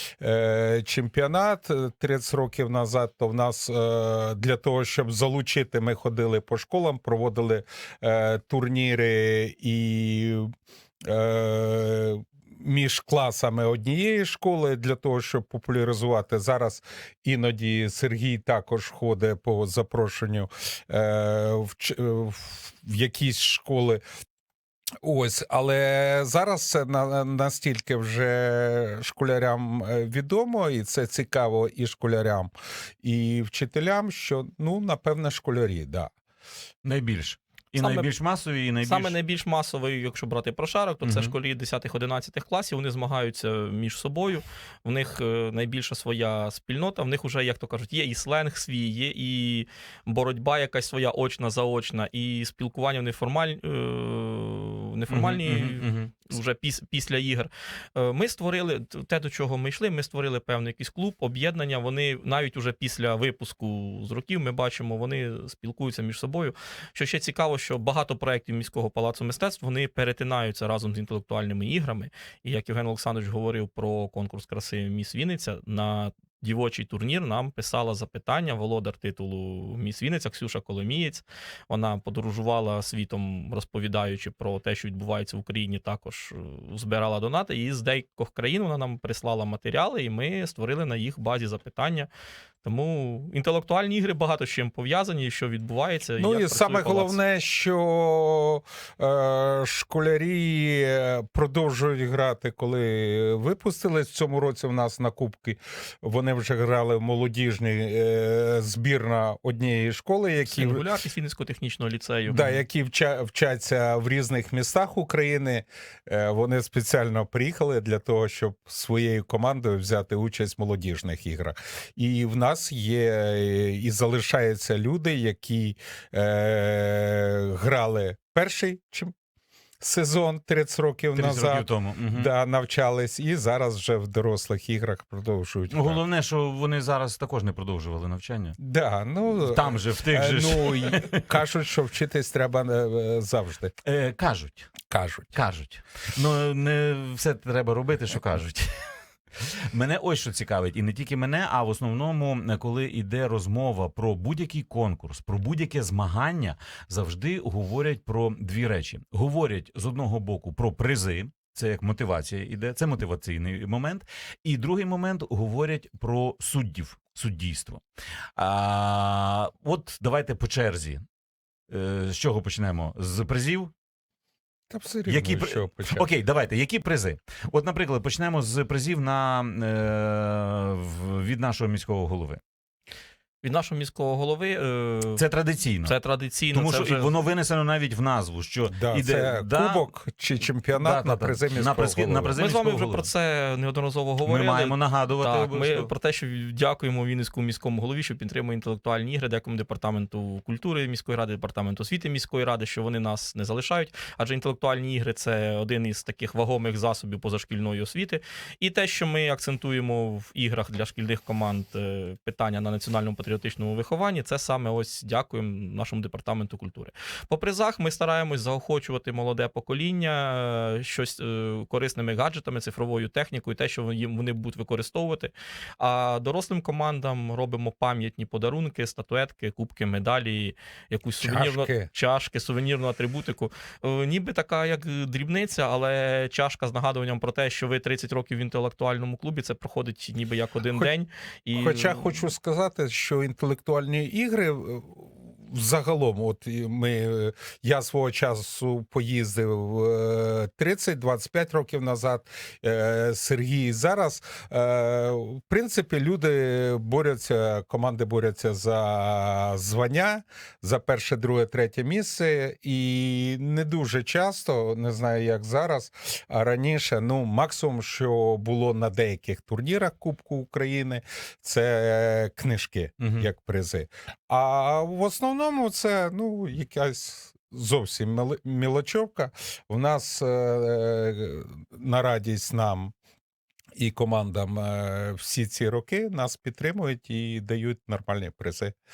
е, чемпіонат е, 30 років назад, то в нас е, для того, щоб залучити, ми ходили по школам, проводили е, турніри і. Е, між класами однієї школи для того, щоб популяризувати зараз. Іноді Сергій також ходить по запрошенню е, в якісь школи. Ось, але зараз це на, настільки вже школярям е, відомо, і це цікаво і школярям, і вчителям, що ну, напевне, школярі, да. Найбільш. І Саме- найбільш масові, і найбільш... Саме найбільш масовий, якщо брати прошарок, то це Мгм. школі 10-11 класів. Вони змагаються між собою. В них е, найбільша своя спільнота. В них вже, як то кажуть, є і сленг свій, є і боротьба якась своя очна, заочна, і спілкування неформаль... неформальні Мгм, мгм, мгм. вже піс, після ігр. Е, Ми створили те, до чого ми йшли. Ми створили певний якийсь клуб, об'єднання. Вони навіть уже після випуску з років ми бачимо, вони спілкуються між собою. Що ще цікаво, що багато проєктів міського палацу мистецтв вони перетинаються разом з інтелектуальними іграми. І як Євген Олександрович говорив про конкурс краси Міс Вінниця на. Дівочий турнір нам писала запитання володар титулу Міс Вінниця Ксюша Коломієць. Вона подорожувала світом, розповідаючи про те, що відбувається в Україні, також е, збирала донати. І з деяких країн вона нам прислала матеріали, і ми створили на їх базі запитання. Тому інтелектуальні ігри багато з чим пов'язані, що відбувається. Ну як і саме палац. головне, що е, школярі е, продовжують грати, коли випустились в цьому році. В нас на кубки вони вже грали в молодіжній е, збірна однієї школи, які Сингуляр із Вінницького технічного ліцею. Да, які вча, вчаться в різних містах України. Е, Вони спеціально приїхали для того, щоб своєю командою взяти участь в молодіжних іграх. І в нас є е, і залишаються люди, які е, грали перший чим- сезон 30 років 30 назад. років тому. Угу. Да, навчались і зараз вже в дорослих іграх продовжують. Ну. Головне, що вони зараз також не продовжували навчання. Да, ну, Там же, в тих е, же ну, кажуть, що вчитись треба е, завжди. Е, кажуть. Кажуть. Кажуть. Ну не все треба робити, що кажуть. Мене ось що цікавить, і не тільки мене, а в основному, коли йде розмова про будь-який конкурс, про будь-яке змагання, завжди говорять про дві речі: говорять з одного боку про призи. Це як мотивація іде, це мотиваційний момент. І другий момент говорять про суддів, суддійство. А, от давайте по черзі. Е, з чого почнемо? З призів? Та все рівно, Які що почати. Окей, давайте. Які призи? От, наприклад, почнемо з призів на е, від нашого міського голови. Від нашого міського голови е, Це традиційно. це традиційно. тому це що вже... і воно винесено навіть в назву. Що Да, іде це да, кубок чи чемпіонат Да, да, на да. призи На міського призи- голови. на призи- Ми з вами вже голови. про це неодноразово ми говорили. маємо нагадувати. Так, ми обов'язково. про те, що дякуємо Вінницькому міському голові, що підтримує інтелектуальні ігри, дякуємо департаменту культури міської ради, департаменту освіти міської ради, що вони нас не залишають. Адже інтелектуальні ігри це один із таких вагомих засобів позашкільної освіти. І те, що ми акцентуємо в іграх для шкільних команд е, питання на національному патріотичному вихованні, це саме ось дякуємо нашому департаменту культури. По призах ми стараємось заохочувати молоде покоління е, щось е, корисними гаджетами, цифровою технікою, те, що їм вони будуть використовувати. А дорослим командам робимо пам'ятні подарунки, статуетки, кубки, медалі, якусь сувенірну Чашки. чашки, сувенірну атрибутику. Е, Ніби така, як дрібниця, але чашка з нагадуванням про те, що ви 30 років в інтелектуальному клубі, це проходить ніби як один Хоч- день. І... Хоча хочу сказати, що інтелектуальні ігри. Е, Взагалом, от ми, е, я свого часу поїздив е, 30-25 років назад. е, Сергій зараз. Е, В принципі, люди борються, команди борються за звання, за перше, друге, третє місце. І не дуже часто, не знаю, як зараз, а раніше, ну, максимум, що було на деяких турнірах Кубку України, це книжки Мгм. як призи. А в основному це ну, якась зовсім мілочовка. У нас е, на радість нам. І командам е, всі ці роки нас підтримують і дають нормальні призи.